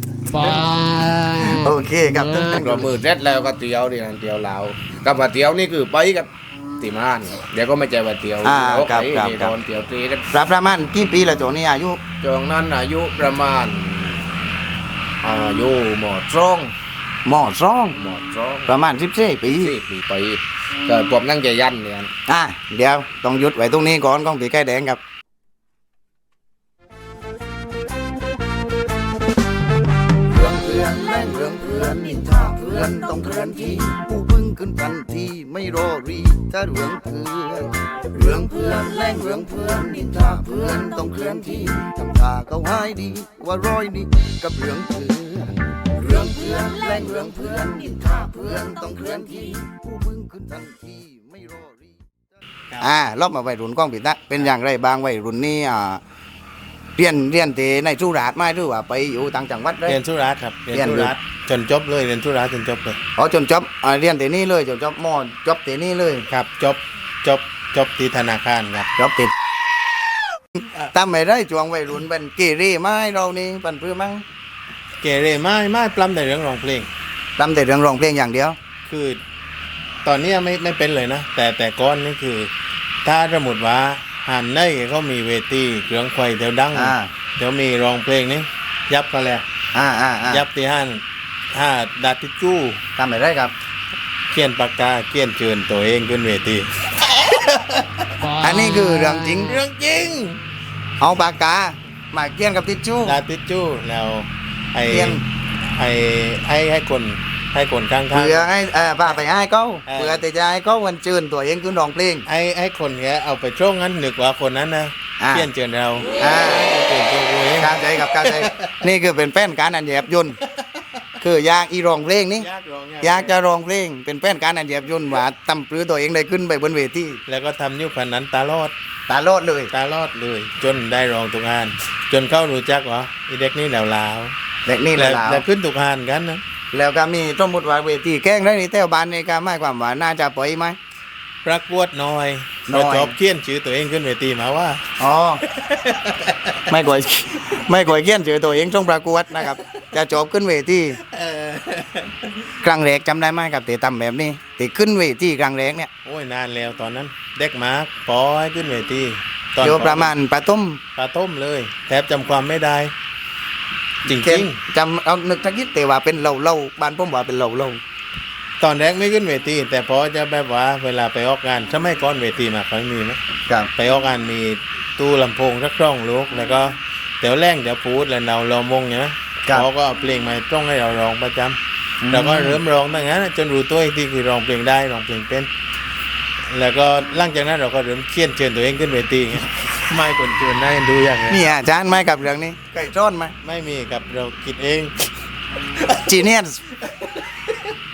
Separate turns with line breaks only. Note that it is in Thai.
ปลา
โอเคครับท่าน
เออ
ก็มือเสร็จแล้วก็เตียวดินะเตียวลาวกับมาเตียวนี่คือไปกับติมานเดี๋ยวก็ไม่ใจว่าเตียว
อ่า
เดี๋ยว
ครับ
ไป
ครับ
นี่
ครับ
ตอนเตียวตีกัน
ประประมาณกี่ปีแล้วโจนี่อายุ
จงนั้นอายุประมาณอายุหมอตรอง
หมอซอง
หมอตรอง
ประมาณสิบสี่ปี
สี่ปีไปก็ผมนั่งใจยันเนี่ย
อะเดี๋ยวต้องหยุดไว้ตรงนี้ก่อนกล้องตีไก่แดงครับ พื่อนนินทาเพื่อนต้องเคลื่อนที่ผู้พึ่งขึ้นทันทีไม่รอรีถ้าเรื่องเพื่อนเรื่องเพื่อนแล่งเรื่องเพื่อนนินทาเพื่อนต้องเคลื่อนที่ทำท่าเขาหายดีว่าร้อยดีกับเรื่องเพื่อนเรื่องเพื่อนแล่งเรื่องเพื่อนนินทาเพื่อนต้องเคลื่อนที่ผู้พึ่งขึ้นทันทีไม่รอรีอ่ารอบมาวัยรุ่นกล้องปิดนะเป็นอย่างไรบางวัยรุ่นนี่อ่า เรียนเรียนเตในสุราษฎร์ไหมหรือว่าไปอยู่ต่างจังหวัดเลย
เรียนสุราษฎร์ครับเรียน
เรียน
สุราษฎร์จนจบเลยเรียนสุราษฎร์จนจบเลย
อ๋อจนจบอ่าเรียนเตนี่เลยจนจบมอจบเตนี่เลย
ครับ จบจบจบที่ธนาคารครับ
จบติดตามไม่ได้จวงวัยรุ่นเป็นเกเรไหมเรานี่เป็นเพื่อมั้ง
เกเรไม่ไม่ปล้ำแต่เรื่องร้องเพลง
ตามแต่เรื่องร้องเพลงอย่างเดียว
คือ ตอนเนี้ยไม่ไม่เป็นเลยนะแต่แต่ก้อนนี่คือ ถ้าสมมติว่า หันในเขามีเวทีเครื่องไฟเดี๋ยวดัง
อ่า
เดี๋ยวมีร้องเพลงนี้ยับก็แล้ว
อ่าอ่าอ่า
ยับที่ห้านห้าดัดทิชจู้
ตามไม่ได้ครับ
เขียนปากกาเขียนเชิญตัวเองขึ้นเวที
ปลา
อันนี้คือเรื่องจริง
เรื่องจริง
เอาปากกามาเกี่ยนกับทิชชู่
ดัดทิชจู้แล้วไอ้
เขียน
ไอ้ให้ให้คน ให้คนข้างๆ
เพื่อให้เออพาไปให้เขา
เออ
เพื่อแต่จะให้เขาวันเชิญตัวเองขึ้นร้องเพลง
ไอ้ไอ้คนเนี้ยเอาไปช่วงนั้นนึกว่าคนนั้นนะ
อ่า
เพี้ยนเจิญเรา
อ่า
เปลี่ยนตัวกูเอง
เข้าใจครับเข้าใจ นี่คือเป็นแป้นการอันแยบยนต์คืออยากอีร้องเพลงนี้
ยากร้อง
อยากจะร้องเพลง เป็นแป้นการอันแยบยนต์ว่าตำปรือตัวเองได้ขึ้นไปบนเวที
แล้วก็ทำนิ้วพันนั้นตาลอด
ตาโลดเลย
ตาลอดเลย จนได้รองตุกงาน จนเข้ารู้จักว่าไอ้เด็กนี่แหล้วลาว
เด็กนี่แห
แล้
ละ
ว
ลาว
แล้วขึ้นตุกงานกันนะ
แล้วก็มีสมมติว่าเวทีแกล้งได้ในแถวบ้านในการหมายความว่าน่าจะปล่อยไหม
ประกวดน้อย
น้อย
เราจอบเขียนชื่อตัวเองขึ้นเวทีมาว่า
อ๋อ ไม่ก่อยไม่ก่อยเขียนเจอตัวเองต้องประกวดนะครับ จะจบขึ้นเวที
เออ
ครั้งแรกจำได้ไหมครับตีตำแบบนี้ตีขึ้นเวทีครั้งแรกเนี่ย
โอ้ยนานแล้วตอนนั้น เด็กหมาปอให้ขึ้นเวทีตอน
อยู่ประมาณปะตุ้ม
ปลาต้มเลย แทบจำความไม่ได้ จริง
เช่น
ๆ
จำเอานึกทักยิดแต่ว่าเป็นเหล่าเหล่าบ้านผมว่าเป็นเหล่าเหล่า
ตอนแรกไม่ขึ้นเวที แต่พอจะแบบว่าเวลาไปออกงานถ้าไม่ก้อนเวทีมาเขามีไหม
ครับ
ไปออกงานมีตู้ลำโพงสักช่องลูกแล้วก็เดี๋ยวแรงเดี๋ยวพูดแล้วเราเรามงใช่ไหม
ครับ
เขาก็เอาเพลงมาต้องให้เราร้องประจำเราก็เริ่มร้องตั้งนั้นจนรู้ตัวอีกที่คือร้องเพลงได้ร้องเพลงเป็น แล้วก็หลังจากนั้นเราก็เริ่มเขียนเชิญตัวเองขึ้นเวที ไม่คนเชิญได้ดูอย่างไง
มีอาจารย์ไหมกับเรื่องนี้ไก่จ้อนไหม
ไม่มีกับเราคิดเอง
genius